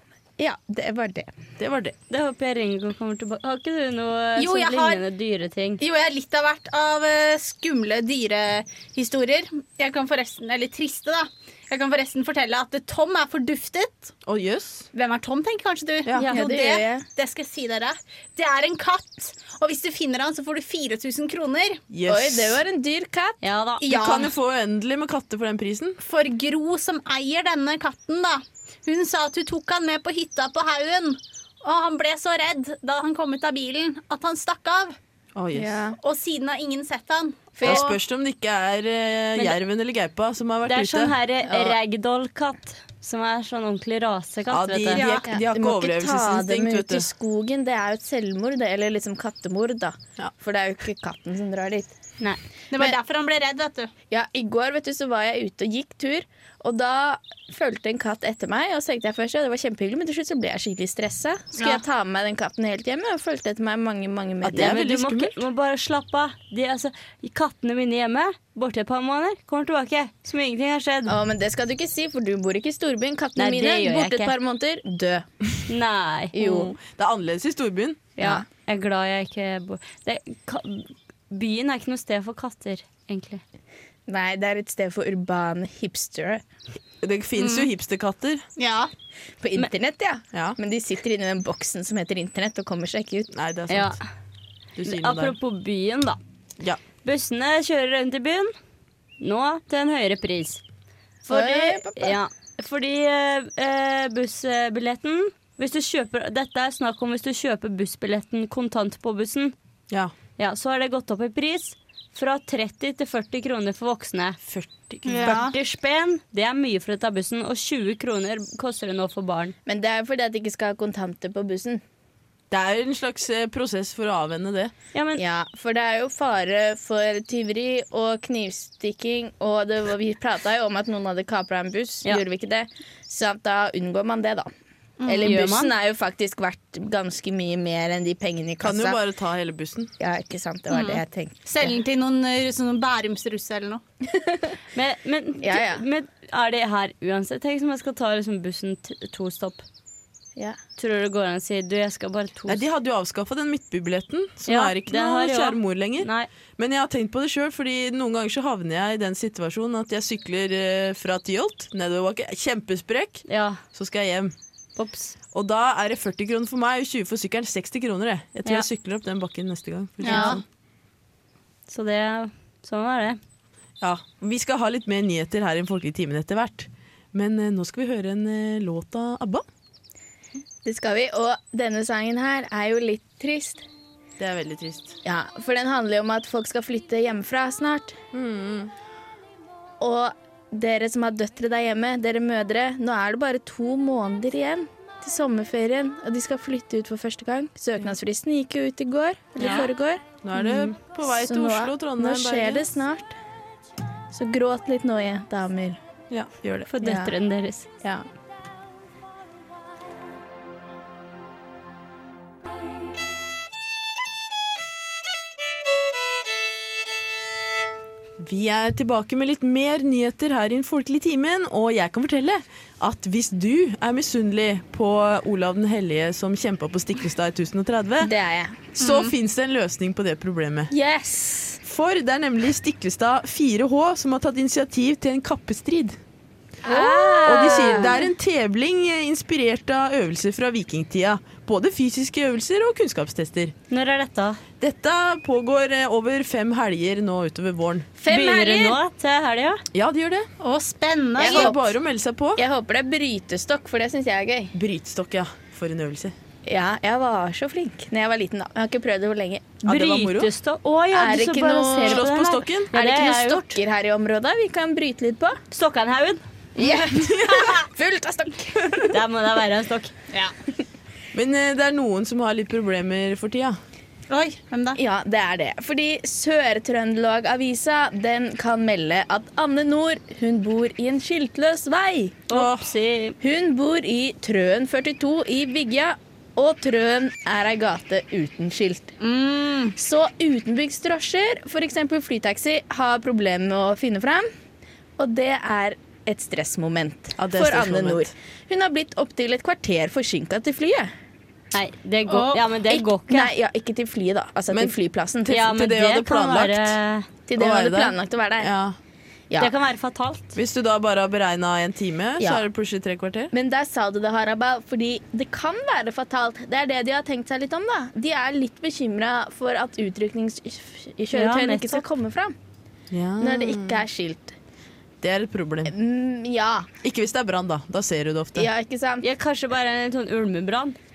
ja, det var det. Det var det. Det håper jeg Ringo kommer tilbake Har ikke du noe eh, Jo, sånn jeg har- lignende dyreting? Jo, jeg har litt av hvert av eh, skumle dyrehistorier. Jeg kan forresten, eller triste da. Jeg kan forresten fortelle at Tom er forduftet. Å, jøs. Hvem er Tom, tenker kanskje du? Ja. Ja, Jo, det det, gjør jeg. det skal jeg si dere. Det er en katt, og hvis du finner han, så får du 4000 kroner. Yes. Oi, det var en dyr katt. Ja da. Du Ja, kan jo få uendelig med katter for den prisen. for Gro som eier denne katten, da. Hun sa at hun tok han med på hytta på haugen, og han ble så redd da han kom ut av bilen at han stakk av. Å, jøss. Og siden har ingen sett han. Da Og- spørs det om det ikke er eh, Men det- jerven eller gaupa som har vært Det er ute. sånn her eh, ragdoll-katt. Som er sånn ordentlig ja, rasekatt. de, de, vet du. har- de har Du ikke må ikke ta overlevelsesinstinkt, dem ut i vet du. skogen. Det er jo et selvmord, det, eller liksom kattemord, da. Ja. For det er jo ikke katten som drar dit. Nei. Det var Men- derfor han ble redd, vet du. Ja, I går vet du, så var jeg ute og gikk tur, og da fulgte en katt etter meg. Og så tenkte jeg først, ja, det var kjempehyggelig, men til slutt så ble jeg skikkelig stressa. Skulle Ja. jeg ta med meg den katten helt hjem? Og fulgte etter meg mange mange Ja, det er meter. veldig du må, ikke- skummelt. må bare slappe av. De, altså, kattene mine hjemme, borte et par måneder, kommer tilbake som ingenting har skjedd. Å, men det skal du ikke si, for du bor ikke i storbyen. Kattene Nei, mine det gjør jeg borte ikke. et par måneder, død. Nei. Jo. Det er annerledes i storbyen. Ja, jeg er glad jeg ikke bor det, ka, Byen er ikke noe sted for katter, egentlig. Nei, det er et sted for urbane hipstere. Det fins Mm. jo hipsterkatter. Ja. På internett, ja. Ja. Men de sitter inni den boksen som heter internett, og kommer seg ikke ut. Nei, det er Ja. sant. Du sier noe der. Apropos byen, da. Ja. Bussene kjører rundt i byen, nå til en høyere pris. Oi, Fordi, pappa. ja, fordi eh, eh, bussbilletten hvis du kjøper, Dette er snakk om hvis du kjøper bussbilletten kontant på bussen. ja. Ja, Så har det gått opp i pris. Fra 30 til 40 kroner for voksne. 40 Ja. 40 spenn, det er mye for å ta bussen. Og 20 kroner koster det nå for barn. Men det er fordi at de ikke skal ha kontanter på bussen. Det er en slags eh, prosess for å avvenne det. Ja, men Ja, for det er jo fare for tyveri og knivstikking, og det, var- vi prata jo om at noen hadde kapra en buss, Ja. gjorde vi ikke det? Så at da unngår man det, da. Eller Gjør bussen er jo faktisk verdt ganske mye mer enn de pengene i Kan jo kassa. bare ta hele bussen. Ja, ikke sant, det var det jeg tenkte. Selge den til noen, eh, sånn Bærumsrusse eller noe. Men, men, Ja, ja. men er det her uansett? Tenk om jeg skal ta liksom bussen t to stopp. Ja. Tror du det går an å si du, jeg skal bare to Nei, De hadde jo avskaffa den midtbybilletten, så Ja, nå er det ikke det noe har de også. kjære mor lenger. Nei. Men jeg har tenkt på det sjøl, Fordi noen ganger så havner jeg i den situasjonen at jeg sykler eh, fra Tyholt nedoverbakke, kjempesprekk, Ja. så skal jeg hjem. Ops. Og da er det 40 kroner for meg og 20 for sykkelen. 60 kroner, jeg. Jeg tror Ja. jeg sykler opp den bakken neste gang. for å si det Ja. sånn. Så det Sånn er det. Ja. Vi skal ha litt mer nyheter her i Den folkelige timen etter hvert. Men eh, nå skal vi høre en eh, låt av ABBA. Det skal vi. Og denne sangen her er jo litt trist. Det er veldig trist. Ja, for den handler jo om at folk skal flytte hjemmefra snart. Mm. Og dere som har døtre der hjemme, dere mødre, nå er det bare to måneder igjen til sommerferien, og de skal flytte ut for første gang. Søknadsfristen gikk jo ut i går, eller foregår. Nå er det på vei Så til nå- Oslo, Trondheim, Nå skjer det snart. Så gråt litt nå, je- damer. Ja, gjør det. For Ja. døtrene deres. Ja. Vi er tilbake med litt mer nyheter her i Den folkelige timen, og jeg kan fortelle at hvis du er misunnelig på Olav den hellige som kjempa på Stiklestad i 1030, Det er jeg. så fins det en løsning på det problemet. Yes! For det er nemlig Stiklestad 4H som har tatt initiativ til en kappestrid. Ah. Og de sier det er en tevling eh, inspirert av øvelser fra vikingtida. Både fysiske øvelser og kunnskapstester. Når er dette? Dette pågår eh, over fem helger nå utover våren. Fem Begynner det helger! nå til helga? Ja, de gjør det. Å, spennende. Så det er bare å melde seg på. Jeg håper det er brytestokk, for det syns jeg er gøy. Brytestokk, ja. For en øvelse. Ja, jeg var så flink når jeg var liten, da. Jeg har ikke prøvd det på lenge. Ja, det var moro. Brytestå... Å ja, Er du det så ikke bare noe- ser Slåss på på den stokken? Er det ikke noen stokk? stokker her i området vi kan bryte litt på? Stokkanhaugen. Fullt av stokk! Der må det være en stokk. Men eh, det er noen som har litt problemer for tida. Oi, hvem da? Ja, det er det. Fordi Sør-Trøndelag-avisa den kan melde at Anne Nord hun bor i en skiltløs vei. Opsi. Hun bor i Trøen 42 i Vigja, og Trøen er ei gate uten skilt. Mm. Så utenbygds drosjer, f.eks. flytaxi, har problemer med å finne fram. Og det er et stressmoment Ja, det er for Anne stressmoment. Nord. Hun har blitt opptil et kvarter forsinka til flyet. Nei, det går, Å, ja, men det Ik- går ikke. Nei, ja, ikke til flyet, da. Altså Men til flyplassen. Til, til- Ja, men det hun hadde kan planlagt. være- til det å hun være hadde der. planlagt å være der. Ja. Ja. Det kan være fatalt. Hvis du da bare har beregna en time, Ja. så er det plutselig tre kvarter. Men der sa du det, Harabal, fordi det kan være fatalt. Det er det de har tenkt seg litt om, da. De er litt bekymra for at utrykningskjøretøyene Ja, ikke skal nettopp. komme fram Ja. når det ikke er skilt. Det er et problem. Mm, ja. Ikke hvis det er brann, da. Da ser du det ofte. ja, ikke sant? Ja, kanskje bare en sånn ulmebrann.